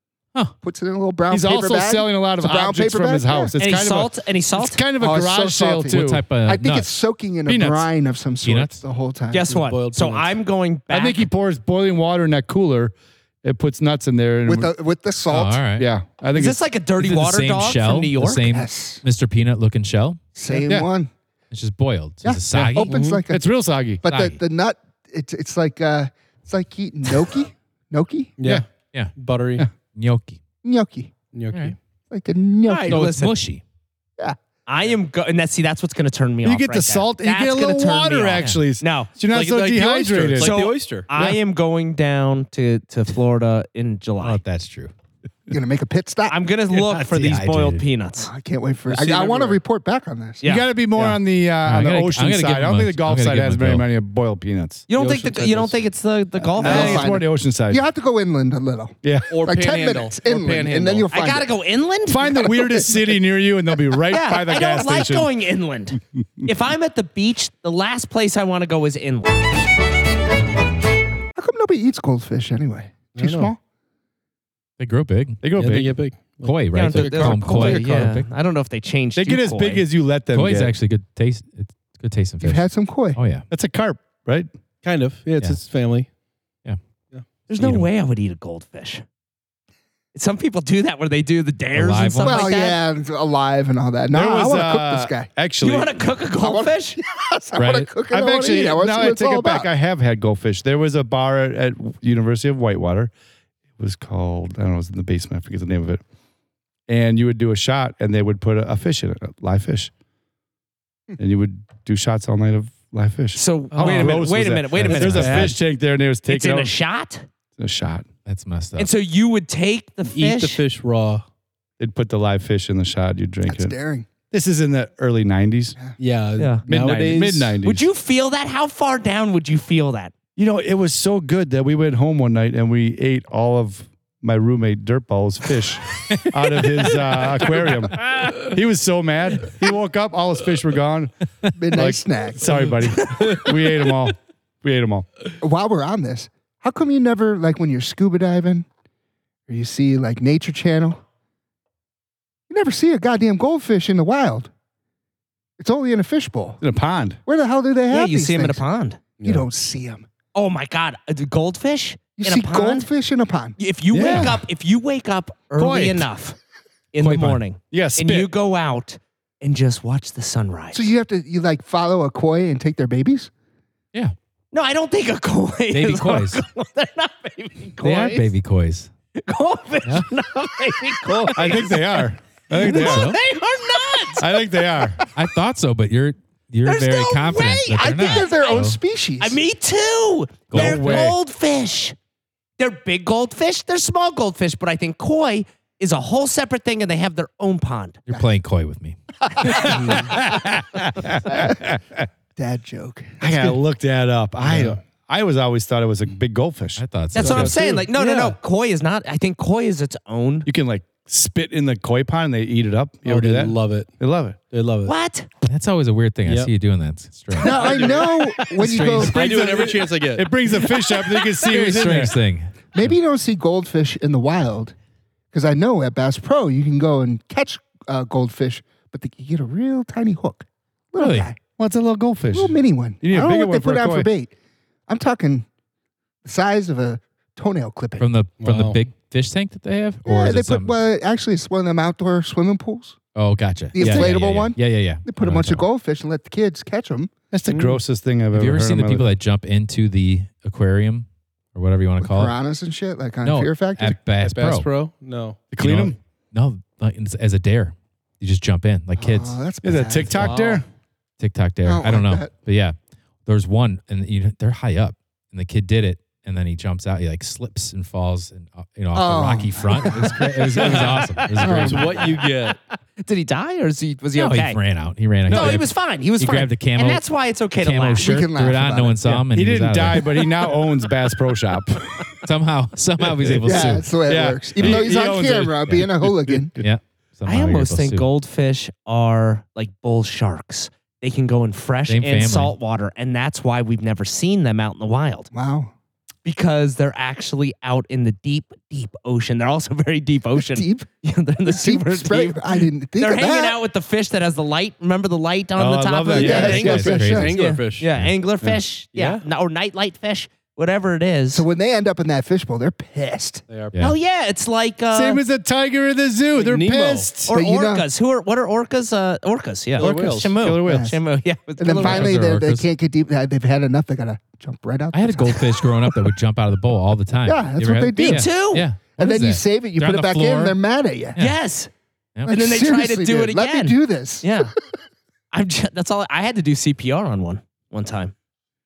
Huh. Puts it in a little brown He's paper also bag. selling a lot of It's a brown objects paper from bag, his yeah. house. It's Any kind salt? of Any a, salt? it's kind of a Oh, it's so garage sale salty. too. What type of I think nuts? it's soaking in Peanuts. a brine of some sort Peanuts? the whole time. Guess what? boiled So peanuts. I'm going back. I think he pours boiling water in that cooler. It puts nuts in there. And With the with the Oh, all salt. right. yeah, I think Is it's this like a dirty Is it the water same dog shell? from New York? The same Yes. Mr. Peanut looking shell. Same Yeah. one. It's just boiled. It's just yeah. soggy. Opens like a it's real soggy. but soggy. the, the nut it's it's like uh it's like eating gnocchi. gnocchi? Yeah. Yeah. Buttery gnocchi. Gnocchi. gnocchi. Alright. Like a gnocchi. All right, No, it's listen, mushy. I am go- and that's see that's what's going to turn me off. You get right the there. salt. You get That's a gonna little turn me off. water actually. No, So you're not Like- so like the oyster. dehydrated. It's So like So the oyster. I am going down to to Florida in I don't know July. if that's true. You're gonna make a pit stop. I'm going to look not for these boiled dehydrated. peanuts. I can't wait for I've I, seen I want to everywhere. report back on this. Yeah. You got to be more Yeah. on the uh, I on the gotta- I'm ocean gonna give side. I him don't a- think the I'm golf gonna side give has him a very go. many boiled peanuts. You don't The think ocean the, you don't side think it's the the golf? I I don't outs? think it's find more it. the ocean side. You have to go inland a little. Yeah. Or like ten panhandle. minutes Or inland, and then panhandle. you'll I find gotta it. go inland. Find the weirdest city near you, and they'll be right yeah, by the I gas don't like station. going inland. if I'm at the beach, the last place I want to go is inland. How come nobody eats goldfish anyway? Too small? They grow big. They go Yeah, big. they get big. Koi, right? Down to- They there's call a them koi, koi. yeah. I don't know if they changed. They to get as big koi. as you let them Koi is get. actually good taste. It's good tasting You've fish. had some koi. Oh yeah. That's a carp, right? Kind of. Yeah, it's Yeah. his family. There's no Eat 'em. way I would eat a goldfish. Some people do that where they do the dares live and stuff well, Oh, like that. yeah, and alive and all that. No, There I was, want to uh, cook this guy. Actually, you want to cook a goldfish? I want to Right. cook it. I I've want to actually eat. it. I want to now see I what it's take all it back. about. I have had goldfish. There was a bar at, at University of Whitewater. It was called I don't know. It was in the basement. I forget the name of it. And you would do a shot, and they would put a, a fish in it, a live fish. And you would do shots all night of live fish. So How wait a minute, gross wait Oh, was a that? minute, wait a minute. There's a Bad. fish tank there, and they was it's taking in a out shot, a shot. That's messed up. and so you would take the fish. Eat the fish raw. They'd put the live fish in the shot. You drink That's it. daring. This is in the early 90s. Yeah. Yeah. Mid Nowadays, 90s. Mid 90s. Would you feel that? How far down would you feel that? You know, it was so good that we went home one night and we ate all of my roommate Dirtball's fish out of his uh, aquarium. He was so mad. He woke up, all his fish were gone. Midnight Like- snack. Sorry, buddy. We ate them all. We ate them all. While we're on this, how come you never like when you're scuba diving or you see like Nature Channel? You never see a goddamn goldfish in the wild. It's only in a fishbowl. In a pond. Where the hell do they have? Yeah, you these see them in a things? pond. You don't see them. Oh my God, a d- goldfish You in see a pond. goldfish in a pond. If you wake Yeah. up, if you wake up early Koi. enough in Koi the pond. morning, Yeah, spit. and you go out and just watch the sunrise. So you have to you like follow a koi and take their babies. no, I don't think a koi. Baby is kois. They're not baby They are koi. baby kois. Goldfish, are not baby koi. I think they are. I think they no, they are are. not. I think they are. I thought so, but you're you're There's very no confident. way. That I they're think not. they're their own So- species. I, me too. Go They're away. goldfish. They're big goldfish. They're small goldfish. But I think koi is a whole separate thing, and they have their own pond. You're playing coy with me. dad joke. I gotta look that up. I I was always thought it was a big goldfish. I thought so. That's what I'm saying. too. Like, no, no, Yeah. no. Koi is not. I think koi is its own. You can like spit in the koi pond and they eat it up. Oh, You ever do they that? love it. They love it. They love it. What? That's always a weird thing. I Yep. see you doing that. It's strange. Now I know when you go, I do it every chance I get. It brings a fish up and you can see Very who's in there. strange thing. maybe you don't see goldfish in the wild, because I know at Bass Pro you can go and catch uh, goldfish, but they, you get a real tiny hook, little Really? guy, Well, it's a little goldfish. little mini one. You need a I don't bigger know what one they for put a out for koi. bait. I'm talking the size of a toenail clipping. From the from the Wow. big fish tank that they have? Or yeah, is they it put something? well, actually it's one of them outdoor swimming pools. oh, gotcha. the Yeah, yeah, yeah, inflatable yeah. one? Yeah, yeah, yeah. They put I a know bunch of that one. goldfish and let the kids catch them. That's the grossest thing I've ever. Have you ever heard in seen the my people life. that jump into the aquarium or whatever you want to call it? piranhas and shit, like on No, Fear Factor. at Bass, At Bass Pro. Pro? No. They clean You know, them? No, like it's as a dare. You just jump in like kids. Oh, that's Is bad. that TikTok Wow. there? TikTok dare. I don't I don't like know, that. but yeah, there's one, and you know, they're high up, and the kid did it, and then he jumps out, he like slips and falls, and uh, you know, off Oh. the rocky front. It was, great. It was, it was awesome. It was a great. It's what you get. Did he die, or is he, was he no, okay? he ran out. He ran out. no, he grabbed was fine. He was he fine. grabbed a camo- and that's why it's okay a to camo laugh. shirt, We can threw laugh it on. about No it. one saw him, and He was didn't out of there. die, but he now owns Bass Pro Shop. Somehow, somehow he was able yeah, to that's sue. the way Yeah. it works. Even He- though he's he on owns it. camera being a hooligan. Yeah. Somehow I he was almost able to think sue. goldfish are like bull sharks. They can go in fresh Same and family. salt water, and that's why we've never seen them out in the wild Wow. because they're actually out in the deep, deep ocean. They're also very deep ocean. Deep. Yeah, they're in the, Deep super spray. deep. I didn't think They're of hanging that. out with the fish that has the light. Remember the light on Oh, the I top love of that. the Yeah, yeah, that's anglerfish. good. Yeah. Anglerfish. Yeah, anglerfish. Yeah. Yeah. No, or nightlight fish, whatever it is. So when they end up in that fishbowl, they're pissed. They are. Yeah. Oh yeah, it's like uh, Same as a tiger in the zoo. They're Nemo. Oh, pissed. or But you know- orcas. Who are what are orcas? Uh, orcas. Yeah, Killer whales. Shamu. Killer Oh, whales. Shamu. Yeah. with And then killer finally, orcas they are they orcas. can't get deep. They've had enough. They gotta jump right out. I had a the top. goldfish growing up that would jump out of the bowl all the time. Yeah, that's You ever what had- they do. Yeah. too. Yeah. And What then is you that? save it. You They're put on the it back floor. in. They're mad at you. Yeah. Yes. Yep. Like, And then they try to seriously, do it dude, Let me again. do this. Yeah. I'm just, that's all I had to do CPR on one one time.